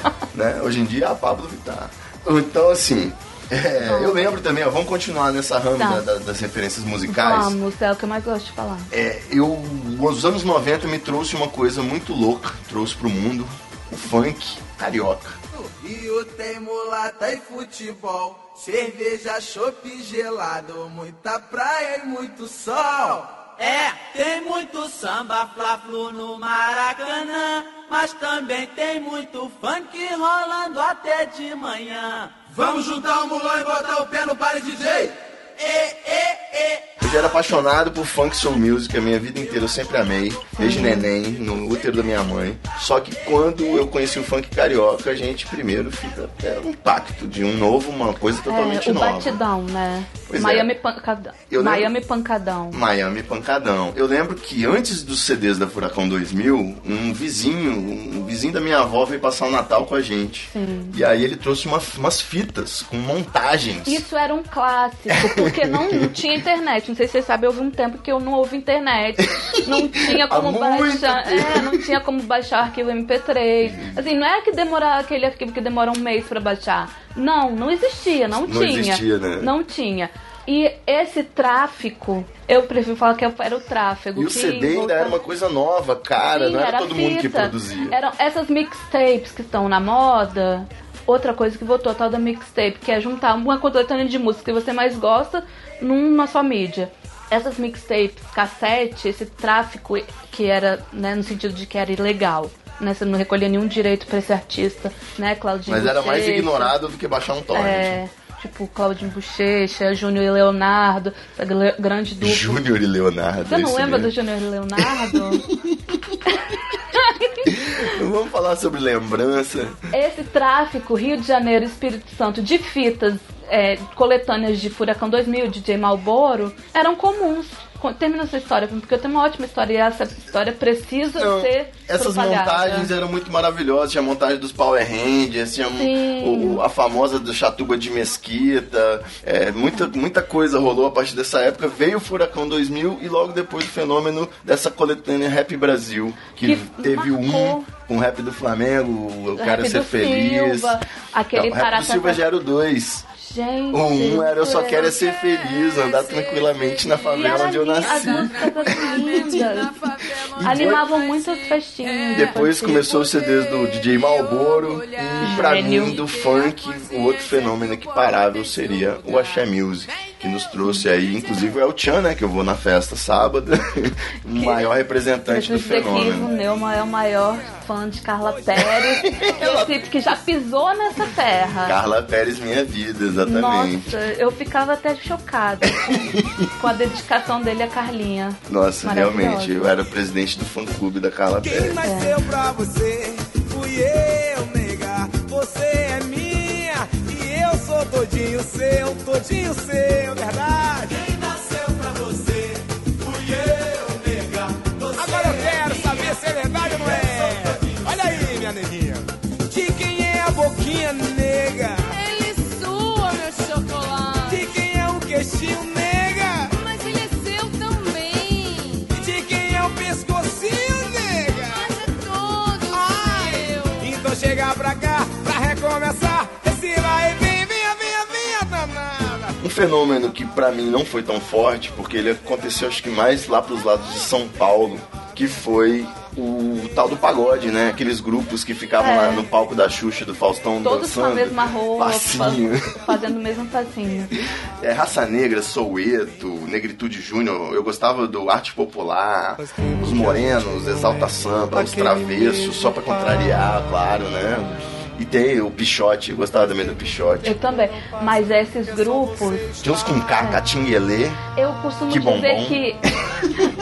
né? Hoje em dia é a Pablo Vittar. Então, assim, é, eu lembro também, ó, vamos continuar nessa rama Tá. da- da- das referências musicais. Vamos, é o que eu mais gosto de falar. É, eu, os anos 90 me trouxe uma coisa muito louca, trouxe pro mundo o funk carioca. Rio tem mulata e futebol, cerveja, chopp gelado, muita praia e muito sol. É, tem muito samba, fla-flu no Maracanã, mas também tem muito funk rolando até de manhã. Vamos juntar o mulão e botar o pé no pare DJ? Ê, ê, ê, Eu já era apaixonado por funk soul music a minha vida inteira, eu sempre amei, Hum. desde neném, no útero da minha mãe. Só que quando eu conheci o funk carioca, a gente primeiro fica até um impacto de um novo, uma coisa totalmente é, o nova. batidão, né? Pois é. Miami Pancadão. Eu lembro- Miami Pancadão. Miami Pancadão. Eu lembro que antes dos CDs da Furacão 2000, um vizinho, um vizinho da minha avó veio passar o Natal com a gente. E aí ele trouxe uma- umas fitas com montagens. Isso era um clássico, porque não tinha internet. Não sei se vocês sabem, houve um tempo que eu não houve internet. Não tinha Há como muito baixar. É, não tinha como baixar arquivo Uhum. MP3. Assim, não é que demora aquele arquivo que demora um mês pra baixar. Não, não existia, não, Não tinha. existia, né? Não tinha. E esse tráfico, eu prefiro falar que era o tráfego. E o que CD ainda envolta- era uma coisa nova, cara, Sim, não era, era todo mundo que fita. produzia. Eram essas mixtapes que estão na moda. Outra coisa que voltou, a tal da mixtape, que é juntar uma coletânea de música que você mais gosta numa só mídia. Essas mixtapes, cassete, esse tráfico que era, né, no sentido de que era ilegal. Né, você não recolhia nenhum direito pra esse artista, né, Claudinho? Mas era mais Bochecha. ignorado do que baixar um torrent. É, tipo Claudinho Bochecha, Júnior e Leonardo, essa gle- grande dupla. Júnior e Leonardo. você não isso lembra do mesmo. Júnior e Leonardo? Vamos falar sobre lembrança. Esse tráfico Rio de Janeiro e Espírito Santo de fitas é, coletâneas de Furacão 2000, DJ Malboro, eram comuns. con- termina essa história, porque eu tenho uma ótima história e essa história precisa Não, ser. essas propagada. montagens é- eram muito maravilhosas. Tinha a montagem dos Power Rangers, tinha um- Sim. o- o- a famosa do Chatuba de Mesquita. É, muita, muita coisa rolou a partir dessa época. Veio o Furacão 2000 e logo depois o fenômeno dessa coletânea Rap Brasil, que, Que teve marcou. um com o rap do Flamengo, o O Quero rap Ser do Feliz. Silva, Não, aquele o rap do taratata- Silva já era o 2. Gente. O 1 um era Eu Só Quero É Ser Feliz, andar tranquilamente na E era favela onde eu lindo, As nasci. músicas eram lindas. Animavam muitas festinhas. Depois infantis. começou os CDs do DJ Malboro e pra Gênio. mim do funk o outro fenômeno que parável seria o Axé Music que nos trouxe aí, inclusive é o Tchan, né, que eu vou na festa sábado, o maior representante Preciso do dizer que o fenômeno. Neumann é o maior fã de Carla Pérez, que, que já pisou nessa terra. Carla Pérez Minha Vida, exatamente. Nossa, eu ficava até chocada com- com a dedicação dele à Carlinha. Nossa, Maravilhosa. realmente, eu era presidente do fã clube da Carla Quem Pérez. nasceu pra você fui eu, nega. Você é minha e eu sou todinho seu, todinho seu, verdade? Quem nasceu pra você fui eu, nega. Agora eu quero saber se é verdade ou não é. Olha aí, minha neguinha. De quem é a boquinha, nega? Ele sua meu chocolate, De quem é o queixinho, nega? mas ele é seu também. E de quem é o pescocinho, nega? Mas é todo Ah. seu. Então chega pra cá, pra recomeçar. Esse vai e vem, vinha, vinha, vinha, danada. Um fenômeno que pra mim não foi tão forte, porque ele aconteceu acho que mais lá pros lados de São Paulo, que foi o tal do pagode, né? Aqueles grupos que ficavam É. lá no palco da Xuxa, do Faustão, Todos com dançando. a mesma roupa, Passinho. fazendo o mesmo passinho. É, Raça Negra, Soueto, Negritude Júnior, eu gostava do Arte Popular, os Morenos, Exalta Samba, os Travessos, só pra contrariar, claro, né? E tem o Pichote, eu gostava também do Pichote. Eu também. Mas esses grupos, Tinha uns com K, Catinguelê. eu costumo Que dizer bombom. que